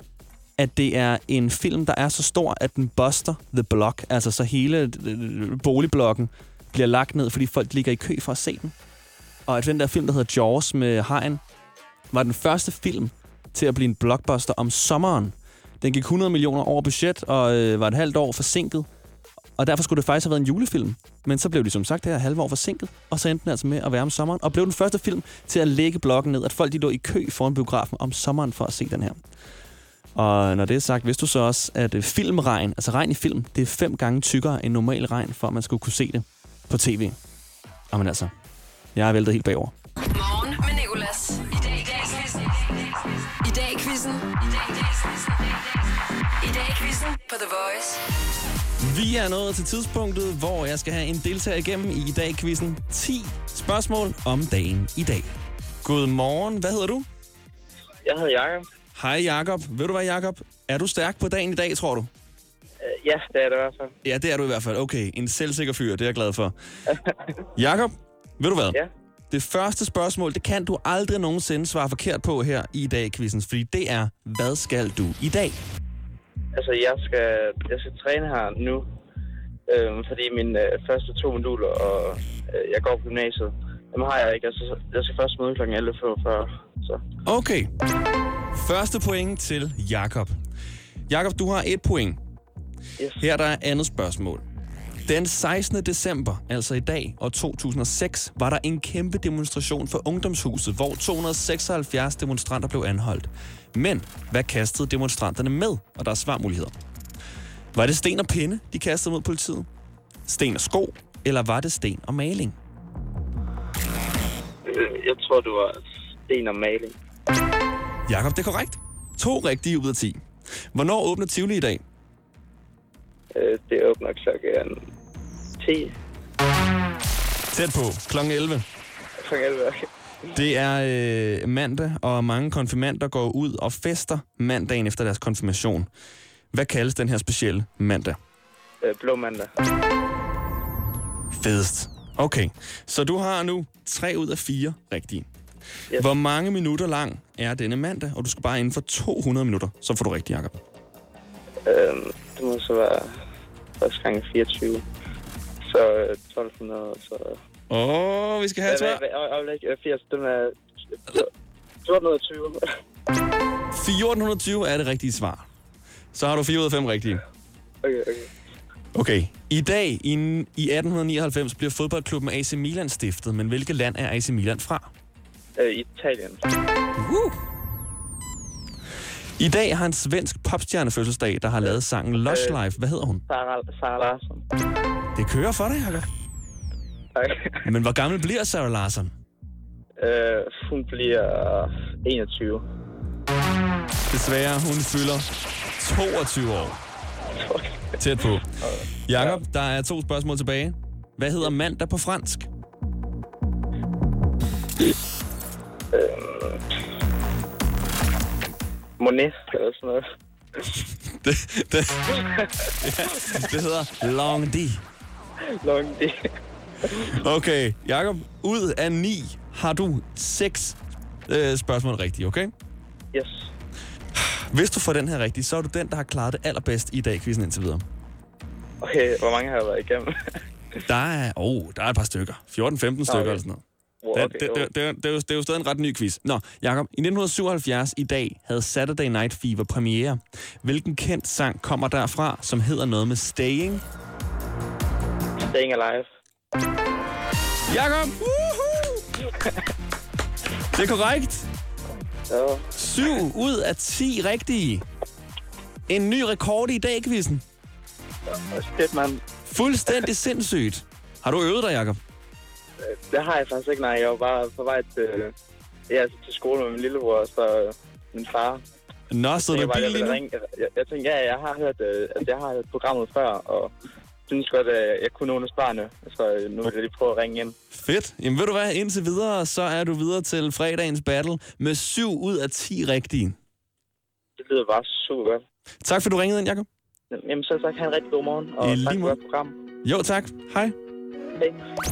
at det er en film, der er så stor, at den buster the block, altså så hele øh, øh, boligblokken bliver lagt ned, fordi folk ligger i kø for at se den. Og at den der film, der hedder Jaws med Hajen, var den første film til at blive en blockbuster om sommeren. Den gik 100 millioner over budget og øh, var et halvt år forsinket. Og derfor skulle det faktisk have været en julefilm. Men så blev de som sagt her halve år forsinket, og så endte den altså med at være om sommeren, og blev den første film til at lægge blokken ned, at folk de lå i kø foran biografen om sommeren for at se den her. Og når det er sagt, vidste du så også, at øh, filmregn, altså regn i film, det er fem gange tykkere end normal regn, for at man skulle kunne se det på tv. Jamen altså, jeg er væltet helt bagover. Morgen med quizzen på The Voice. Vi er nået til tidspunktet, hvor jeg skal have en deltager igennem i dag quizzen 10 spørgsmål om dagen i dag. Godmorgen, hvad hedder du? Jeg hedder Jakob. Hej Jakob. Ved du hvad, Jakob? Er du stærk på dagen i dag, tror du? Øh, Ja, det er det i hvert fald. Ja, det er du i hvert fald. Okay, en selvsikker fyr, det er jeg glad for. Jakob, ved du hvad? Ja. Det første spørgsmål, det kan du aldrig nogensinde svare forkert på her i dag quizzen, fordi det er, hvad skal du i dag? Altså, jeg skal, jeg skal træne her nu, øhm, fordi mine øh, første to moduler, og øh, jeg går på gymnasiet, dem har jeg ikke. Altså, jeg skal først møde kl. 11.45, så... Okay. Første point til Jakob. Jakob, du har et point. Yes. Her er der andet spørgsmål. Den 16. december, altså i dag, og 2006, var der en kæmpe demonstration for Ungdomshuset, hvor 276 demonstranter blev anholdt. Men hvad kastede demonstranterne med? Og der er svarmuligheder. Var det sten og pinde, de kastede mod politiet? Sten og sko? Eller var det sten og maling? Øh, Jeg tror, du var sten og maling. Jakob, det er korrekt. To rigtige ud af 10. Hvornår åbner Tivoli i dag? Øh, Det åbner klokken 10. Tæt på. Klokken 11. Kl. 11, okay. Det er øh, mandag, og mange konfirmander går ud og fester mandagen efter deres konfirmation. Hvad kaldes den her specielle mandag? Øh, Blå mandag. Fedest. Okay, så du har nu tre ud af fire rigtige. Yes. Hvor mange minutter lang er denne mandag? Og du skal bare inden for 200 minutter, så får du rigtigt, Jacob. Øhm, det må så være første gang 24. Så øh, 1200, så... Åh, vi skal have et svar. Øjeblik, øh, 80, den er... 1420. 1420 er det rigtige svar. Så har du 4 ud af 5 rigtige. Okay, okay. Okay. I dag, i, i 1899, bliver fodboldklubben AC Milan stiftet, men hvilket land er AC Milan fra? Øh, Italien. Uh. I dag har en svensk popstjerne fødselsdag, der har lavet sangen Lush Øh. Life. Hvad hedder hun? Sarah, Sarah Larsson. Det kører for dig, Jacob. Okay. Men hvor gammel bliver Sarah Larsen? Øh, hun bliver 21. Desværre, hun fylder 22 år. Tæt på. Jakob, der er to spørgsmål tilbage. Hvad hedder mandag på fransk? Monet eller sådan noget. det, det, ja, det hedder Long D. Long D. Okay, Jakob, ud af ni har du seks øh, spørgsmål rigtige, okay? Yes. Hvis du får den her rigtig, så er du den, der har klaret det allerbedst i dag, quizzen indtil videre. Okay, hvor mange har jeg været igennem? Der er, oh, der er et par stykker. 14-15 stykker Okay. eller sådan noget. Wow, Det, okay, det, det, det, er jo- det, er jo, det er jo stadig en ret ny quiz. Nå, Jacob, i 1977 i dag havde Saturday Night Fever premiere. Hvilken kendt sang kommer derfra, som hedder noget med Staying? Staying Alive. Jakob! Det er korrekt. Ja. 7 ud af 10 rigtige. En ny rekord i dag, quizzen. Shit, mand. Fuldstændig sindssygt. Har du øvet dig, Jacob? Det har jeg faktisk ikke, nej. Jeg var bare på vej til, ja, altså til skole med min lillebror, så øh, min far. Nå, så jeg, du jeg, bil lige nu? ringe. Jeg, jeg tænkte, ja, jeg har hørt, øh, altså, jeg har hørt programmet før, og synes godt, at jeg kunne nogle af svarene. Så øh, nu vil jeg lige prøve at ringe ind. Fedt. Jamen ved du hvad, indtil videre, så er du videre til fredagens battle med 7 ud af 10 rigtige. Det lyder bare super godt. Tak for, du ringede ind, Jacob. Jamen, så tak. Ha' en rigtig god morgen, og I tak for godt program. Jo, tak. Hej.